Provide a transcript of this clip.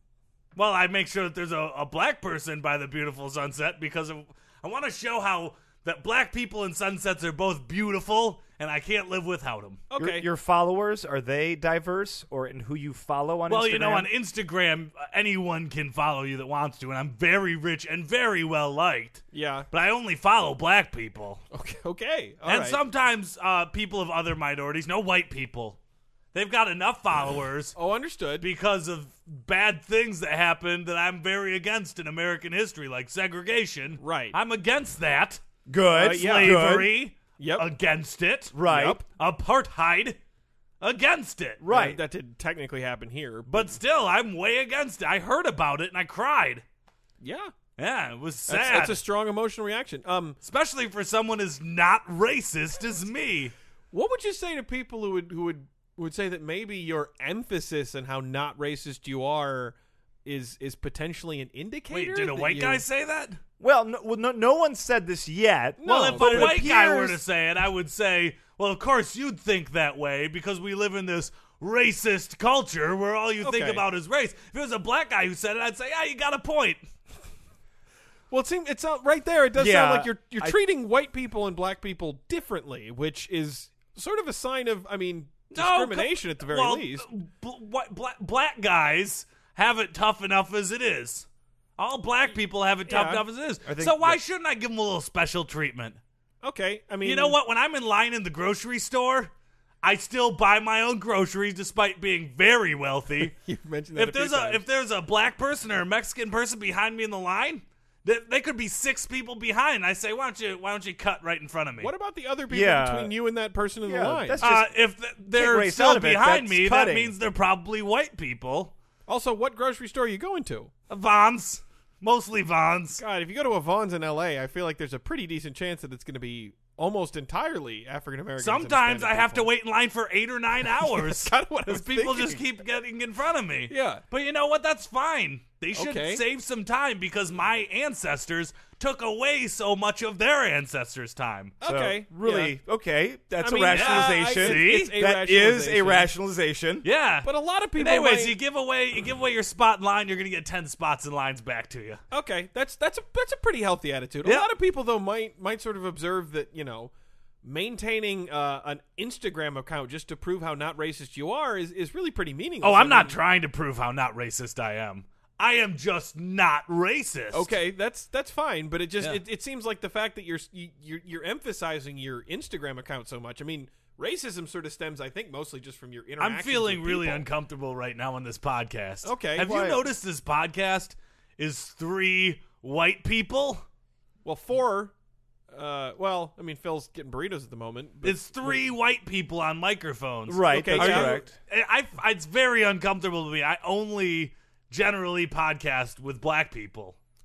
Well, I make sure that there's a, a black person by the beautiful sunset because of, I want to show how that black people and sunsets are both beautiful, and I can't live without them. Okay. Your, your followers are they diverse or in who you follow on? Well, Instagram? you know, on Instagram, uh, anyone can follow you that wants to, and I'm very rich and very well liked. yeah. But I only follow black people, Okay. Okay. all and right. sometimes uh, people of other minorities, no white people. They've got enough followers Oh, understood. because of bad things that happened that I'm very against in American history, like segregation. Right. I'm against that. Good. Uh, yeah. Slavery Yep. against it. Right. Yep. Apartheid against it. Right. That didn't technically happen here. But But still, I'm way against it. I heard about it and I cried. yeah. Yeah, it was That's, sad. that's a strong emotional reaction. Um, Especially for someone as not racist as me. what would you say to people who would who would would say that maybe your emphasis and how not racist you are is is potentially an indicator? Wait, did a that white you- guy say that? Well, no, well, no, no one said this yet. No, well, if but a it white guy were to appears- say it, I would say, well, of course you'd think that way because we live in this racist culture where all you think Okay. about is race. If it was a black guy who said it, I'd say, yeah, you got a point. Well, it seems it's out right there. It does Yeah, sound like you're you're I- treating white people and black people differently, which is sort of a sign of, I mean, No, co- discrimination at the very well, least. bl- wh- bla- black guys have it tough enough as it is. All black people have it tough Yeah. enough as it is. I think so why that- shouldn't I give them a little special treatment? Okay, I mean, You know what? When I'm in line in the grocery store, I still buy my own groceries despite being very wealthy. You mentioned that if there's few a times. if there's a black person or a Mexican person behind me in the line, they, they could be six people behind. I say, why don't you why don't you cut right in front of me? What about the other people Yeah. between you and that person in the Yeah, line? that's- uh, Just if th- they're race out still of it, behind that's me, that cutting. means they're probably white people. also, what grocery store are you going to? Vons, mostly Vons. God, if you go to a Vaughn's in L.A., I feel like there's a pretty decent chance that it's going to be almost entirely African American. Sometimes I have to wait in line for eight or nine hours. kinda what I because was people just thinking. keep getting in front of me. Yeah. But you know what? That's fine. They should Okay. save some time because my ancestors took away so much of their ancestors' time. So, Okay, really? Okay, that's I mean, a yeah, I- rationalization. it's- it's a That is a rationalization. rationalization. Yeah. But a lot of And people. anyways, might- you give away you give away your spot in line, you're gonna get ten spots and lines back to you. Okay, that's that's a that's a pretty healthy attitude. A Yeah. lot of people though might might sort of observe that you know maintaining uh, an Instagram account just to prove how not racist you are is, is really pretty meaningless. Oh, I I'm not mean, trying to prove how not racist I am. I am just not racist. Okay, that's that's fine, but it just Yeah. it, it seems like the fact that you're you, you're you're emphasizing your Instagram account so much. I mean, racism sort of stems, I think, mostly just from your interaction. I'm feeling really uncomfortable right now on this podcast. Okay, Have why- you noticed this podcast is three white people? Well, four. Uh, well, I mean, Phil's getting burritos at the moment. but- It's three white people on microphones. Right, Okay, that's yeah. correct. I, I- it's very uncomfortable to me. I only generally podcast with black people.